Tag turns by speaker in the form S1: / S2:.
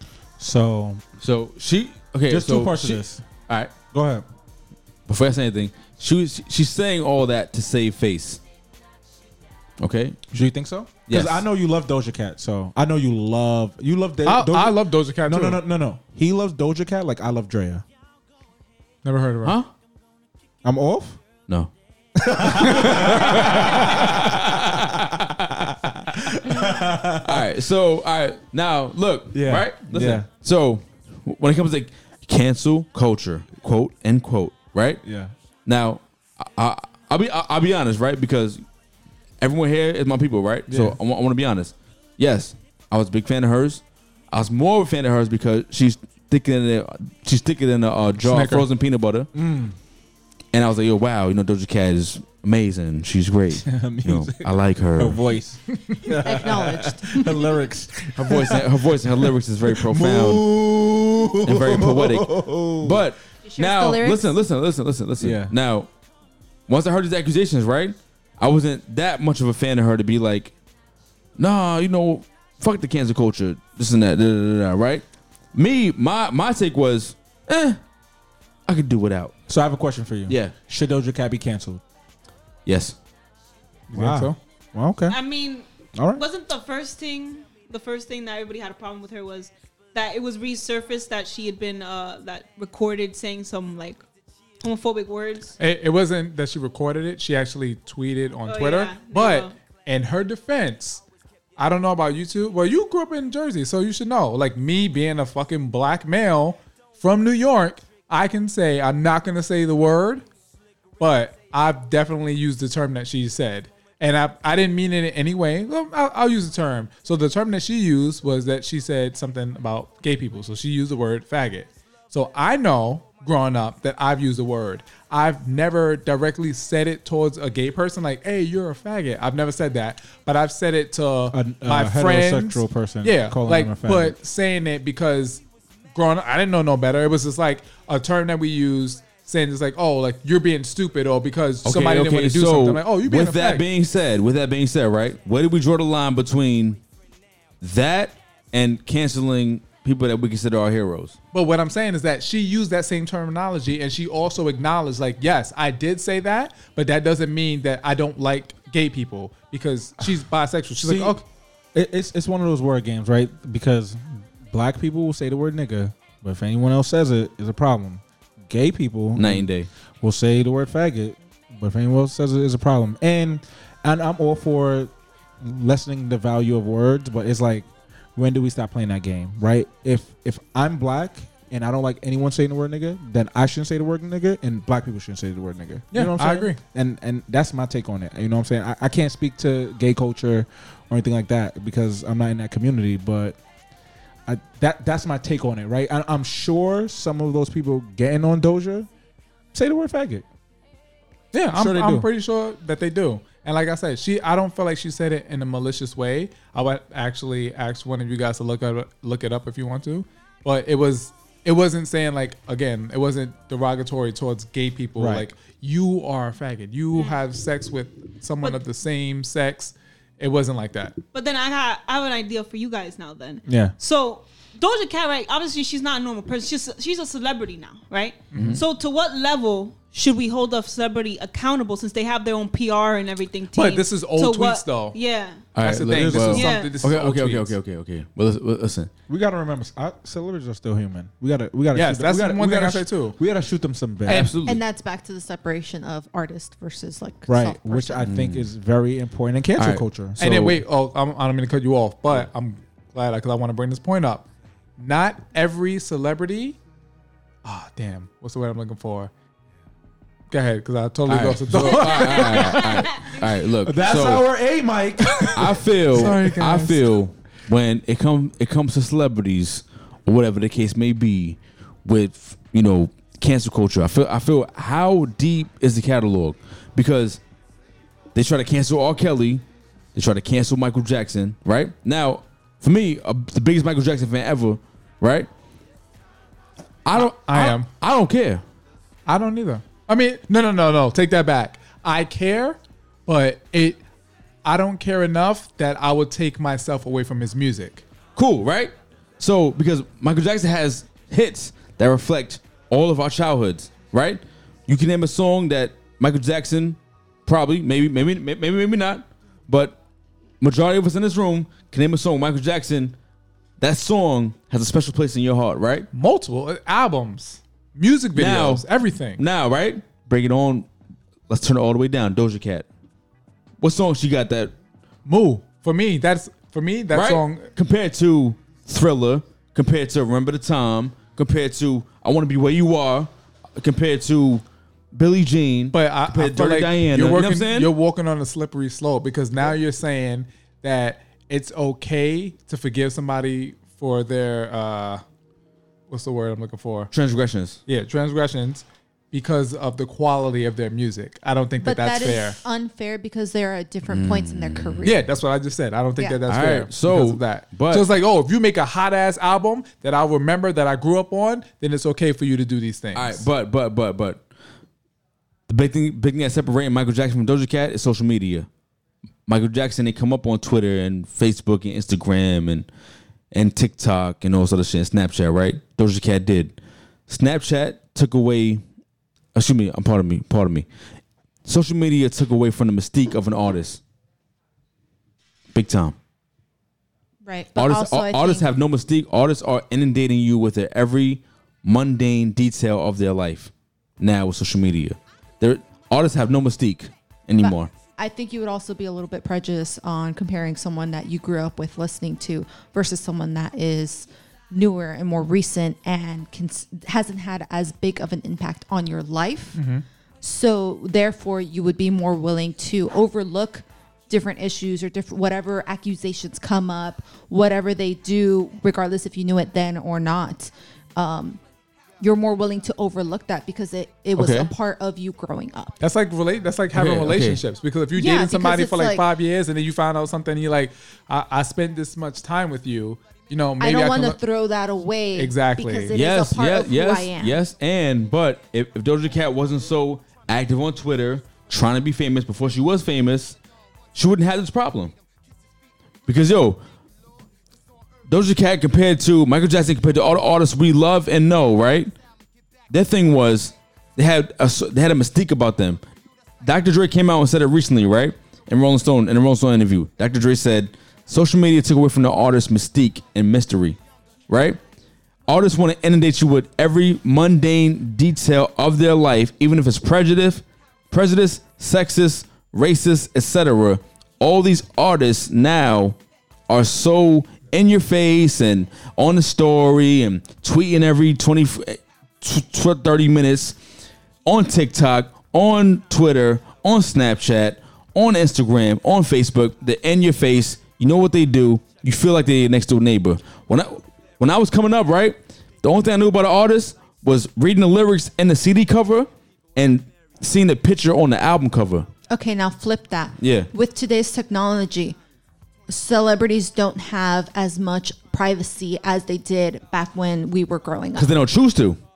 S1: So
S2: So she okay.
S1: there's
S2: so
S1: two parts
S2: she-
S1: of this.
S2: All right.
S1: Go ahead.
S2: Before I say anything, she was she's saying all that to save face. Okay.
S1: Do you think so? Because
S2: Yes.
S1: I know you love Doja Cat, so I know you love you love. Do-
S3: I,
S1: Doja-
S3: I love Doja Cat.
S1: No,
S3: too.
S1: no, no, no, no. He loves Doja Cat like I love Drea.
S3: Never heard of her.
S2: Huh?
S1: I'm off.
S2: No. all right. So all right. Now look.
S1: Yeah.
S2: Right. Listen.
S1: Yeah.
S2: So when it comes to cancel culture, quote end quote, right?
S1: Yeah.
S2: Now, I, I, I'll be I, I'll be honest, right? Because everyone here is my people, right? So
S1: Yeah.
S2: I want to be honest. Yes, I was a big fan of hers. I was more of a fan of hers because she's thicker than the, she's thicker than a uh, jar of
S3: Snicker.
S2: frozen peanut butter. And I was like, yo, wow, you know, Doja Cat is amazing. She's great. You know, I like
S1: Her
S2: her.
S1: voice,
S4: Acknowledged.
S1: her lyrics.
S2: Her voice, and, her voice, and her lyrics is very profound and very poetic. But
S4: sure it's
S2: now,
S4: the lyrics?
S2: listen, listen, listen, listen, listen.
S1: Yeah.
S2: Now, once I heard these accusations, right, I wasn't that much of a fan of her to be like, nah, you know, fuck the cancer culture, this and that, da, da, da, da, right? Me, my my take was, eh, I could do without.
S1: So I have a question for you.
S2: Yeah.
S1: Should Doja Cat be canceled?
S2: Yes.
S3: You think so?
S1: Well, okay.
S5: I mean,
S1: All right.
S5: wasn't the first thing the first thing that everybody had a problem with her was that it was resurfaced that she had been uh that recorded saying some like homophobic words
S3: It, it wasn't that she recorded it. She actually tweeted on
S5: Oh,
S3: Twitter.
S5: yeah.
S3: But
S5: No.
S3: in her defense, I don't know about you two. Well, you grew up in Jersey, so you should know. Like me being a fucking black male from New York, I can say I'm not gonna say the word, but I've definitely used the term that she said. and I, I didn't mean it in any way. Well, I'll, I'll use the term. So the term that she used was that she said something about gay people. So she used the word faggot. So I know growing up that I've used the word. I've never directly said it towards a gay person, like, "Hey, you're a faggot." I've never said that, but I've said it to
S1: a
S3: my friends.
S1: heterosexual person
S3: Yeah,
S1: calling
S3: like,
S1: them a faggot.
S3: but saying it because growing up, I didn't know no better. It was just like a term that we used. Saying it's like, oh, like you're being stupid, or because somebody didn't want to do something. Like, oh, you being
S2: with
S3: a
S2: that
S3: faggot.
S2: being said, with that being said, right? Where did we draw the line between that and canceling people that we consider our heroes?
S3: But what I'm saying is that she used that same terminology and she also acknowledged, like, yes, I did say that, but that doesn't mean that I don't like gay people because she's bisexual. She's
S1: See,
S3: like, okay,
S1: It, it's it's one of those word games, right? Because black people will say the word nigga, but if anyone else says it, it's a problem. Gay people
S2: Night and day.
S1: will say the word faggot, but if anyone else says it, it's a problem. And and I'm all for lessening the value of words, but it's like, when do we stop playing that game, right? If if I'm black and I don't like anyone saying the word nigga, then I shouldn't say the word nigga, and black people shouldn't say the word nigga.
S3: Yeah, I agree.
S1: And and that's my take on it. You know what I'm saying? I, I can't speak to gay culture or anything like that because I'm not in that community, but. I, that that's my take on it, right? I, I'm sure some of those people getting on Doja say the word faggot.
S3: yeah, I'm,
S1: Sure they
S3: I'm
S1: do.
S3: pretty sure that they do. And like I said, she, I don't feel like she said it in a malicious way. I would actually ask one of you guys to look up, look it up if you want to, but it was, it wasn't saying like, again, it wasn't derogatory towards gay people.
S1: Right.
S3: Like you are a faggot, you have sex with someone
S5: But-
S3: of the same sex. It wasn't like that.
S5: But then I got I have an idea for you guys now then.
S1: Yeah.
S5: So Doja Cat, right? Obviously, she's not a normal person. She's she's a celebrity now, right?
S3: Mm-hmm.
S5: So to what level should we hold a celebrity accountable since they have their own PR and everything? Team?
S3: But this is old
S5: To
S3: tweets, though.
S5: Yeah.
S3: That's the thing. This
S2: well-
S3: is
S5: Yeah.
S3: something. This
S2: okay,
S3: is old
S2: okay, okay,
S3: tweets.
S2: okay, okay, okay. Well, listen- well, listen.
S1: We gotta remember, our celebrities are still human. We gotta, we gotta.
S3: Yes,
S1: shoot
S3: that's
S1: we gotta,
S3: one
S1: we
S3: thing
S1: gotta
S3: I say
S1: sh-
S3: too.
S1: We gotta shoot them some bad,
S2: Absolutely.
S4: And that's back to the separation of artist versus like
S1: right?
S4: self-person.
S1: Which I think is very important in cancel
S2: Alright.
S1: culture.
S3: and then wait, oh, I'm, I don't mean to cut you off, but I'm glad because I want to bring this point up. Not every celebrity. Ah, damn. What's the word I'm looking for? Go ahead, because I totally
S2: All right.
S3: lost the
S2: So, all
S3: thought.
S2: right, all right, all right, all right, look.
S1: that's
S2: so,
S1: our A, Mike.
S2: I feel.
S3: Sorry,
S2: I
S3: guys.
S2: feel when it come it comes to celebrities or whatever the case may be, with you know cancel culture. I feel. I feel. How deep is the catalog? Because they try to cancel R. Kelly. They try to cancel Michael Jackson. Right now, for me, uh, the biggest Michael Jackson fan ever. Right. I don't.
S3: I am.
S2: I don't care.
S3: I don't either. I mean, no, no, no, no. Take that back. I care, but it. I don't care enough that I would take myself away from his music.
S2: Cool, right? So because Michael Jackson has hits that reflect all of our childhoods, right? You can name a song that Michael Jackson probably, maybe, maybe, may- maybe, maybe not, but majority of us in this room can name a song Michael Jackson. That song has a special place in your heart, right?
S3: Multiple uh, albums, music
S2: Now-
S3: videos, everything.
S2: Now, right? Bring it on. Let's turn it all the way down. Doja Cat. What song she got that
S3: Moo. For me, that's for me that
S2: right?
S3: song.
S2: compared to Thriller, compared to Remember the Time, compared to I Want to Be Where You Are, compared to Billie Jean,
S3: But I, I
S2: compared
S3: feel
S2: to Dirty
S3: like
S2: Diana.
S3: you're
S2: you know what
S3: working,
S2: I'm saying?
S3: you're walking on a slippery slope because now you're saying that it's okay to forgive somebody for their uh, what's the word I'm looking for?
S2: Transgressions.
S3: Yeah, transgressions because of the quality of their music. I don't think
S4: but
S3: that that's
S4: that is
S3: fair. Mm.
S4: unfair because they're at different points in their career.
S3: Yeah, that's what I just said. I don't think
S4: Yeah.
S3: that that's
S2: All
S3: fair.
S2: right, so-
S3: because of that,
S2: but-
S3: so it's like, oh, if you make a hot ass album that I remember that I grew up on, then it's okay for you to do these things.
S2: All right, but but but but the big thing, big thing that separating Michael Jackson from Doja Cat is social media. Michael Jackson, they come up on Twitter and Facebook and Instagram and and TikTok and all sort of shit. And Snapchat, right? Doja Cat did. Snapchat took away. Excuse me. I'm pardon me. Pardon me. Social media took away from the mystique of an artist. Big time.
S4: Right. But
S2: Artists,
S4: also, I
S2: ar- artists
S4: think-
S2: have no mystique. Artists are inundating you with their every mundane detail of their life. Now with social media, their artists have no mystique
S4: but
S2: anymore.
S4: I think you would also be a little bit prejudiced on comparing someone that you grew up with listening to versus someone that is newer and more recent and can, hasn't had as big of an impact
S2: Mm-hmm.
S4: on your life. So therefore, you would be more willing to overlook different issues or different whatever accusations come up, whatever they do, regardless if you knew it then or not. Um, you're more willing to overlook that because it, it was
S2: Okay.
S4: a part of you growing up.
S3: That's like relate. That's like having
S2: Okay, okay.
S3: relationships because if you're
S4: Yeah,
S3: dating
S4: because
S3: somebody
S4: it's
S3: for like,
S4: like-
S3: five years and then you find out something, you're like, I, I spent this much time with you. You know, maybe
S4: I
S3: I
S4: don't want
S3: can
S4: to
S3: le-
S4: throw that away
S3: Exactly.
S4: because it is
S2: yes,
S4: a part
S2: yes,
S4: of who
S2: yes,
S4: I am.
S2: yes. And but if, if Doja Cat wasn't so active on Twitter, trying to be famous before she was famous, she wouldn't have this problem. Because yo, Doja Cat compared to Michael Jackson, compared to all the artists we love and know, right? Their thing was they had a, s- they had a mystique about them. Dr. Dre came out and said it recently, right? In Rolling Stone, in a Rolling Stone interview, Dr. Dre said, "Social media took away from the artist's mystique and mystery, right? Artists want to inundate you with every mundane detail of their life, even if it's prejudice, prejudice, sexist, racist, etc. All these artists now are so in your face and on the story and tweeting every 20, f- tw- tw- 30 minutes on TikTok, on Twitter, on Snapchat, on Instagram, on Facebook. They're in your face. You know what they do. You feel like they're your next door neighbor. When I when I was coming up, right, the only thing I knew about an artist was reading the lyrics in the CD cover and seeing the picture on the album cover.
S4: Okay, now flip that.
S2: Yeah.
S4: With today's technology, celebrities don't have as much privacy as they did back when we were growing up.
S2: Because they don't choose to,